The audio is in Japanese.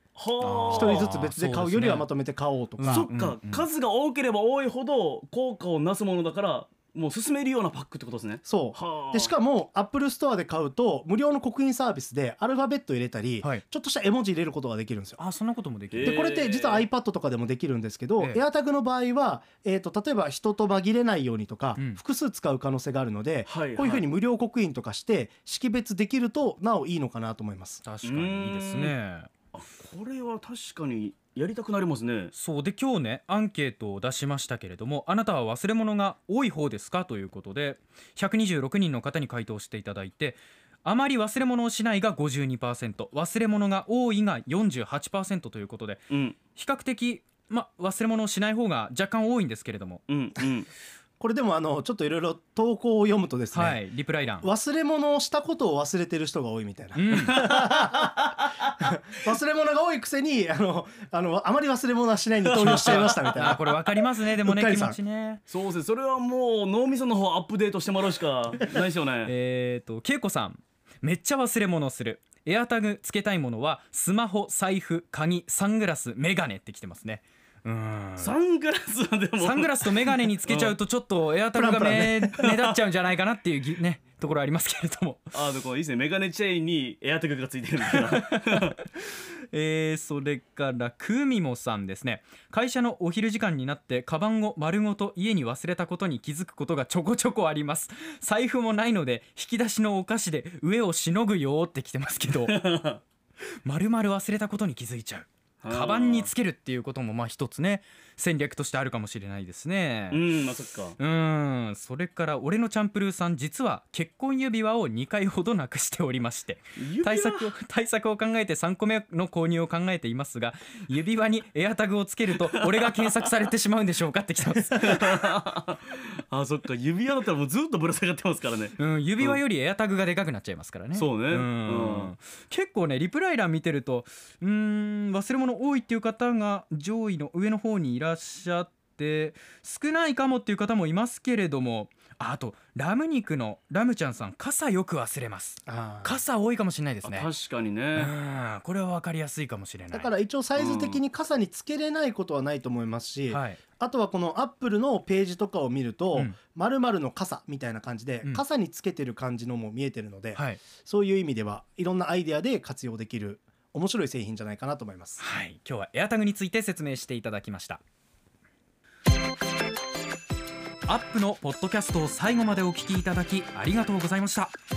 あー一あ人ずつ別で買うよりはまとめて買おうとかそそうっですねか、うんうん数が多ければ多いほど効果をなすものだからもう進めるようなパックってことですねそうはあでしかもアップルストアで買うと無料の刻印サービスでアルファベット入れたり、はいちょっとした絵文字入れることができるんですよ。あそんなこともできえーるでこれって実は iPad とかでもできるんですけど、ええ AirTag の場合は、えー、と例えば人と紛れないようにとか、うん複数使う可能性があるので、はいこういうふうには無料刻印とかして識別できるとなおいいのかなと思います。確かにいいですねあこれは確かにやりたくなりますねそうで今日ねアンケートを出しましたけれどもあなたは忘れ物が多い方ですかということで126人の方に回答していただいてあまり忘れ物をしないが52%忘れ物が多いが48%ということでうん比較的まあ忘れ物をしない方が若干多いんですけれども、うん うんこれでもあのちょっといろいろ投稿を読むとですね、はいリプライ欄忘れ物をしたことを忘れてる人が多いみたいなう。ん、 忘れ物が多いくせにあのあのあまり忘れ物はしないに投票しちゃいましたみたいあ なこれ分かりますねでもねうっか気りさん持ちねそうですねそれはもう脳みその方アップデートしてもらうしかないですよ ね えー、と恵子さんめっちゃ忘れ物するエアタグつけたいものはスマホ財布鍵サングラスメガネってきてますねうーんササングラスはでもングラスとメガネにつけちゃうとちょっとエアタグがプランプラ目,、目立っちゃうんじゃないかなっていうぎねところありますけれども、あでこういいですねメガネチェーンにエアテグがついてるみたいなえーそれからクミモさんですね会社のお昼時間になってカバンを丸ごと家に忘れたことに気づくことがちょこちょこあります財布もないので引き出しのお菓子で上をしのぐよーってきてますけ ど丸々忘れたことに気づいちゃう カバンにつけるっていうこともまあ一つね戦略としてあるかもしれないですねうんまあそっかうんそれから俺のチャンプルーさん実は結婚指輪を2回ほどなくしておりまして指輪対策を 対策を考えて3個目の購入を考えていますが指輪にエアタグをつけると俺が検索されてしまうんでしょうかってきて ます、あそっか指輪だったらもうずっとぶら下がってますからねうん、指輪よりエアタグがでかくなっちゃいますからねそうねんうん結構ねリプライ欄見てるとうーん忘れ物多いっていう方が上位の上の方にいらっしゃって少ないかもっていう方もいますけれどもああとラム肉のラムちゃんさん傘よく忘れますあー傘多いかもしれないですあね確かにうねんこれは分かりやすいかもしれないだから一応サイズ的に傘につけれないことはないと思いますし、はい、あとはこのアップルのページとかを見るとうん「まるの傘」みたいな感じでうん傘につけてる感じのも見えてるので、はいそういう意味ではいろんなアイデアで活用できる面白い製品じゃないかなと思います。はい、今日はエアタグについて説明していただきましたアップのポッドキャストを最後までお聞きいただきありがとうございました